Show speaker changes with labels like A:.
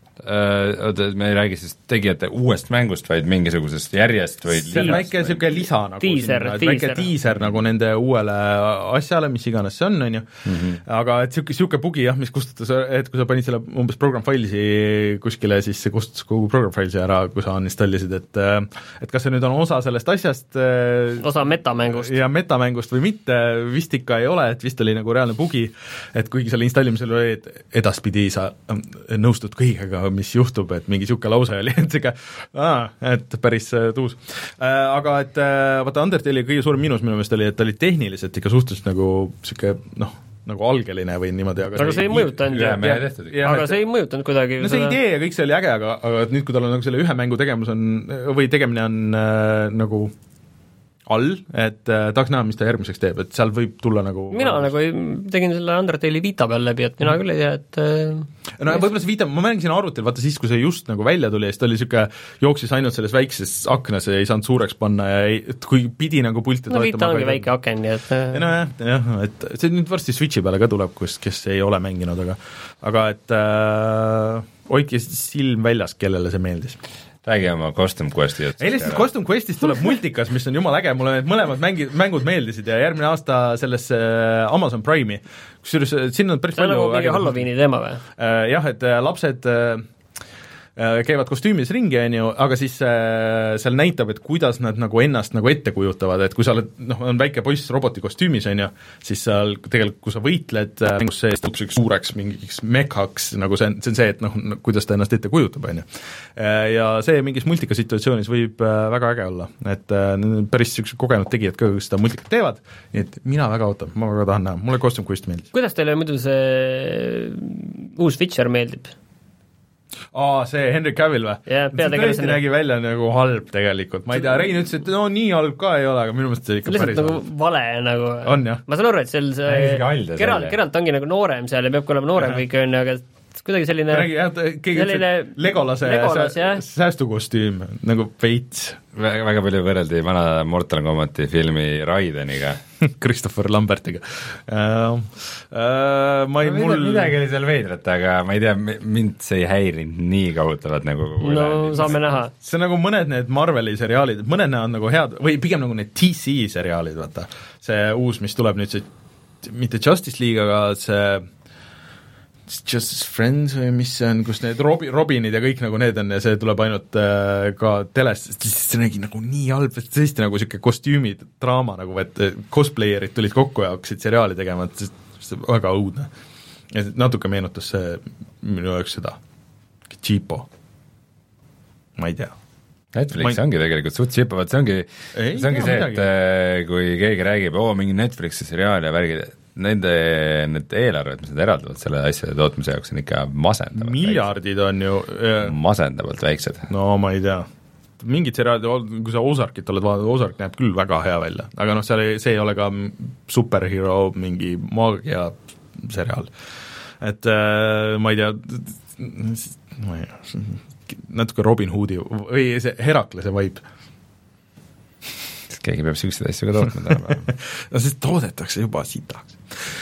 A: oota, me ei räägi siis tegijate uuest mängust, vaid mingisugusest järjest või
B: see on väike niisugune lisa nagu
C: tiiser,
B: sinna, väike diiser nagu nende uuele asjale, mis iganes see on, on ju, mhm. aga et niisugune, niisugune bugi jah, mis kustutas, et kui sa panid selle umbes program failsi kuskile, siis see kustutas kogu program failsi ära, kui sa uninstallisid, et et kas see nüüd on osa sellest asjast
C: osa metamängust.
B: ja metamängust või mitte, vist ikka ei ole, et vist oli nagu reaalne bugi, et kuigi selle installimisel oli, et edaspidi sa nõustud kõigega, mis juhtub, et mingi niisugune lause oli, et sihuke aa, et päris äh, tuus. Äh, aga et äh, vaata, Undertale'i kõige suurem miinus minu meelest oli, et ta oli tehniliselt ikka suhteliselt nagu niisugune noh, nagu algeline või niimoodi,
C: aga, aga see ei mõjutanud ju, aga see ei mõjutanud kuidagi
B: no see seda... idee ja kõik see oli äge, aga, aga nüüd, kui tal on nagu selle ühe mängu tegemus on, või tegemine on äh, nagu all, et äh, tahaks näha, mis ta järgmiseks teeb, et seal võib tulla nagu
C: mina nagu ei, tegin selle Undertale'i Vita peal läbi, et mina küll ei tea, et
B: äh, no võib-olla see Vita, ma mängisin arvutil, vaata siis, kui see just nagu välja tuli ja siis ta oli niisugune, jooksis ainult selles väikses aknas ja ei saanud suureks panna ja ei, et kui pidi nagu pulti
C: no Vita ongi väike aken, nii et
B: äh, nojah, jah, et see nüüd varsti Switchi peale ka tuleb, kus, kes ei ole mänginud, aga aga et äh, hoidke silm väljas, kellele see meeldis
A: räägi oma Custom Questi
B: jutust. ei lihtsalt Custom Questist tuleb multikas, mis on jumala äge, mulle need mõlemad mängi-, mängud meeldisid ja järgmine aasta sellesse äh, Amazon Prime'i, kusjuures äh, sinna on päris
C: see on nagu mingi Halloweeni teema või?
B: Äh, jah, et lapsed käivad kostüümis ringi, on ju, aga siis äh, seal näitab, et kuidas nad nagu ennast nagu ette kujutavad, et kui sa oled noh, on väike poiss roboti kostüümis, on ju, siis seal tegelikult, kui sa võitled äh, mängus sees, tõuseb niisuguseks suureks mingiks mekaks, nagu see on, see on see, et noh, kuidas ta ennast ette kujutab, on ju. ja see mingis multikasituatsioonis võib väga äge olla, et päris niisugused kogenud tegijad ka, seda multikat teevad, nii et mina väga ootan, ma väga tahan näha, mulle Costume Quest meeldis.
C: kuidas teile muidu see uus Witcher meeldib?
B: Aa, see Henry Cavill või?
C: See tõesti
B: nägi välja nagu halb tegelikult, ma ei tea, Rein ütles, et no nii halb ka ei ole, aga minu meelest see ikka
C: lihtsalt nagu halb. vale nagu. ma saan aru, et seal see Geralt, Geralt ongi nagu noorem seal ja peabki olema noorem kõik, on ju, aga kuidagi selline
B: räägi jah, keegi selline Legolase Legolas, sää, säästukostüüm nagu veits.
A: väga, väga palju võrreldi vana Mortal Combati filmi Raideniga
B: Christopher Lambertiga uh,. Uh, ma ei
A: no,, mul midagi oli seal veidrat, aga ma ei tea, mind see ei häirinud nii kohutavalt nagu
C: no saame näha.
B: see on nagu mõned need Marveli seriaalid, mõned näevad nagu head, või pigem nagu need DC seriaalid, vaata. see uus, mis tuleb nüüd, see mitte Justice League, aga see Justice Friends või mis see on, kus need Robi-, Robinid ja kõik nagu need on ja see tuleb ainult äh, ka telest, siis see nägi nagu nii halb, et tõesti nagu niisugune kostüümidraama nagu, et cosplayer'id tulid kokku ja hakkasid seriaali tegema, et see väga õudne. ja natuke meenutas see minu jaoks seda, Cheapo, ma ei tea.
A: Netflix ei... ongi tegelikult suht cheap, vaat see ongi, see ongi see, et äh, kui keegi räägib, oo, mingi Netflixi seriaal ja värgid, nende, need eelarved, mis nad eraldavad selle asjade tootmise jaoks, on ikka masendavalt
B: miljardid väiksed. on ju
A: äh, masendavalt väiksed.
B: no ma ei tea mingid seriaalid, kui sa Ozarkit oled vaadanud, Ozark näeb küll väga hea välja, aga noh, seal ei, see ei ole ka superhero mingi maagia seriaal. et äh, ma ei tea, ma ei tea, natuke Robin Hoodi või see Heraklase vibe
A: keegi peab niisuguseid asju ka tootma tänapäeval
B: no sest toodetakse juba sitaks.